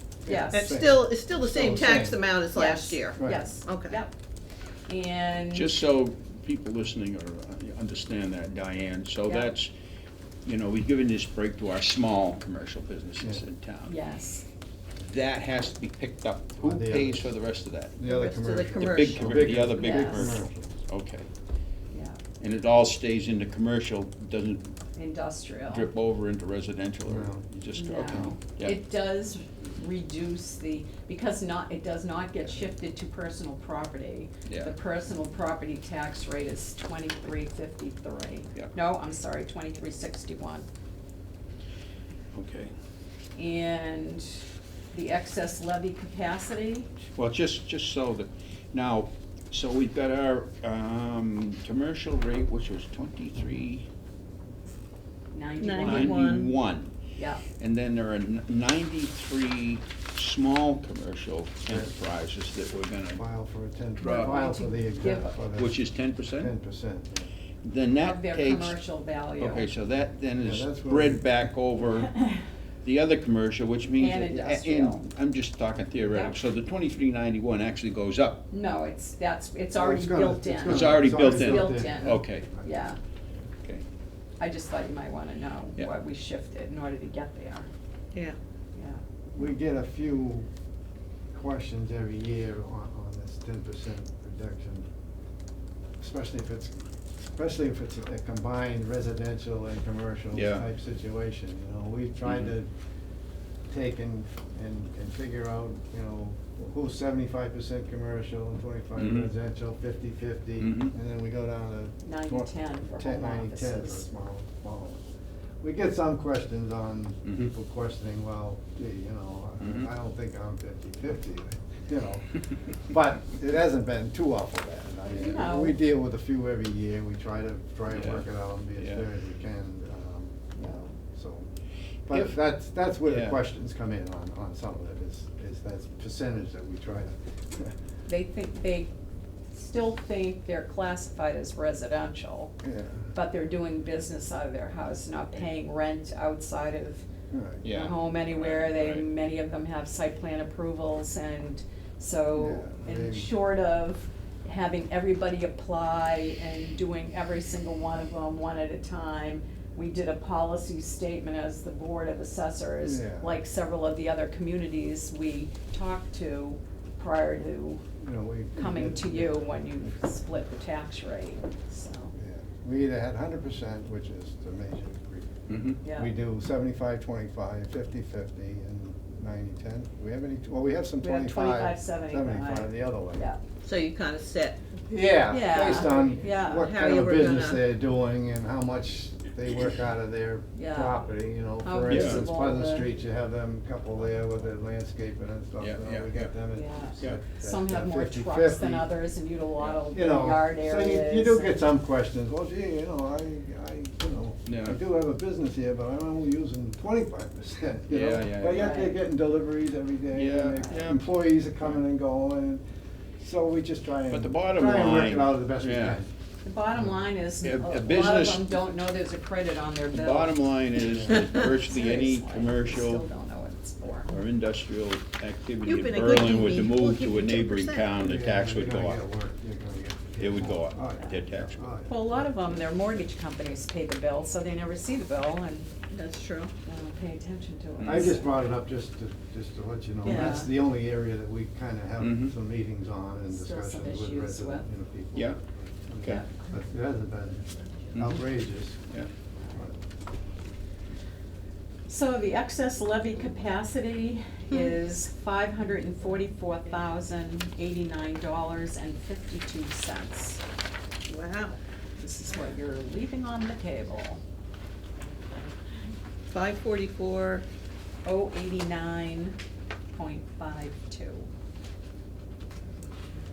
Yes. it's That's Same. still, it's still the same Still the tax same. amount as last year. Right. Yes. Okay. Yep. And. Just so people listening are, uh, understand that, Diane, so Yeah. that's, you know, we've given this break to our small commercial businesses Yeah. in town. Yes, That has to be picked up. Who By the pays others. for the rest of that? The other Rest of the commercial. The Commercial. big, commer- the other big Yes. commercial. Okay. yeah, And it all stays in the commercial, doesn't industrial. drip over into residential or No. you just, okay, No, yeah. it does reduce the, because not, it does not get shifted to personal property. Yeah. The personal property tax rate is twenty-three fifty-three. Yeah. No, I'm sorry, twenty-three sixty-one. Okay. And the excess levy capacity, Well, just, just so that, now, so we've got our, um, commercial rate, which was twenty-three ninety-one, Ninety. ninety-one. yeah, And then there are n- ninety-three small commercial Yeah. enterprises that we're gonna, File for a ten, Right. file for the, Give- exempt for the. which is ten Ten percent? percent, Then of that their takes, commercial Oh, value. okay, so that then Yeah, is that's what we- spread back over the other commercial, which means. And that- a- industrial. And, I'm just talking theoretical, Yeah. so the twenty-three ninety-one actually goes up, No, it's, that's, it's Oh, already it's gonna- built in. gonna- It's already built in. Built in. okay, Yeah, okay. I just thought you might wanna know Yeah. what we shifted in order to get there, Yeah, yeah. We get a few questions every year on, on this ten percent reduction, especially if it's, especially if it's a combined residential and commercial Yeah. type situation, you know? We've tried to Mhm. take and, and, and figure out, you know, who's seventy-five percent commercial and twenty-five Mhm. residential, fifty-fifty, Mhm. and then we go down to Nine Well, and ten for ten, home nine, ten for offices. small, small ones. We get some questions on, Mhm. people questioning, well, gee, you know, Mhm. I- I don't think I'm fifty-fifty, you know. But it hasn't been too awful bad, I No. mean, we deal with a few every year, we try to, try and work Yeah. it out and be as Yeah. fair as we can, um, you know, so. If- But that's, that's where the Yeah. questions come in on, on some of it, is, is that percentage that we try to, They think, they still think they're classified as residential, yeah, but they're doing business out of their house, not paying rent outside of right. Yeah. the home anywhere. They, Right. many of them have site plan approvals and so, Yeah, and they- short of having everybody apply and doing every single one of them one at a time, we did a policy statement as the Board of Assessors, Yeah. like several of the other communities we talked to prior to You know, we. we coming get- to you when you split the tax rate, so, Yeah, we either had hundred percent, which is the major agree. Mhm. yeah. We do seventy-five, twenty-five, fifty-fifty, and ninety-ten. Do we have any, well, we have some We have twenty-five, 25, 75. seventy-five, the other way. Yeah, so you kinda set, Yeah, Yeah, based on yeah, what how kind you of were business gonna- they're doing and how much they work out of their Yeah. property, you know. How For instance, visible Pleasant the- Street, you have them couple there with their landscaping and stuff, you Yeah, know, yeah, we yeah. got them Yeah. at. at- some have at more trucks than 50-50. others and utilize you know, yard so areas. you, you do and- get some questions, well, gee, you know, I, I, you know, Yeah. I do have a business here, but I'm only using twenty-five percent, you know? Yeah, yeah, But yet yeah. they're getting deliveries every day, and Yeah, the yeah. employees are coming and going, and so we just try and. But the bottom Try and work it line, out the best we yeah. can. The bottom line is, Yeah, a a lot of business- them don't know there's a credit on their The bill. bottom line is that virtually any Seriously, commercial. Still don't know what it's for. or industrial activity You've in been a good Berlin would to DB. We'll move give to a you neighboring 10%. town, the Yeah, tax you're would gonna go up. get work, you're gonna get- It would go up. Oh, yeah. Their tax would go up. Oh, yeah. Well, a lot of them, their mortgage companies pay the bill, so they never see the bill and that's true. they don't pay attention to it. I just brought it up just to, just to let you know, that's Yeah. the only area that we kinda have Mhm. some meetings on and Still some discussions with issues resident, you know, people. Yeah. Okay. But it hasn't been Mhm. outrageous. Yeah. but- So the excess levy capacity is five hundred and forty-four thousand, eighty-nine dollars and fifty-two cents. Wow, This is what you're leaving on the table. five forty-four, Oh, eighty-nine point five two.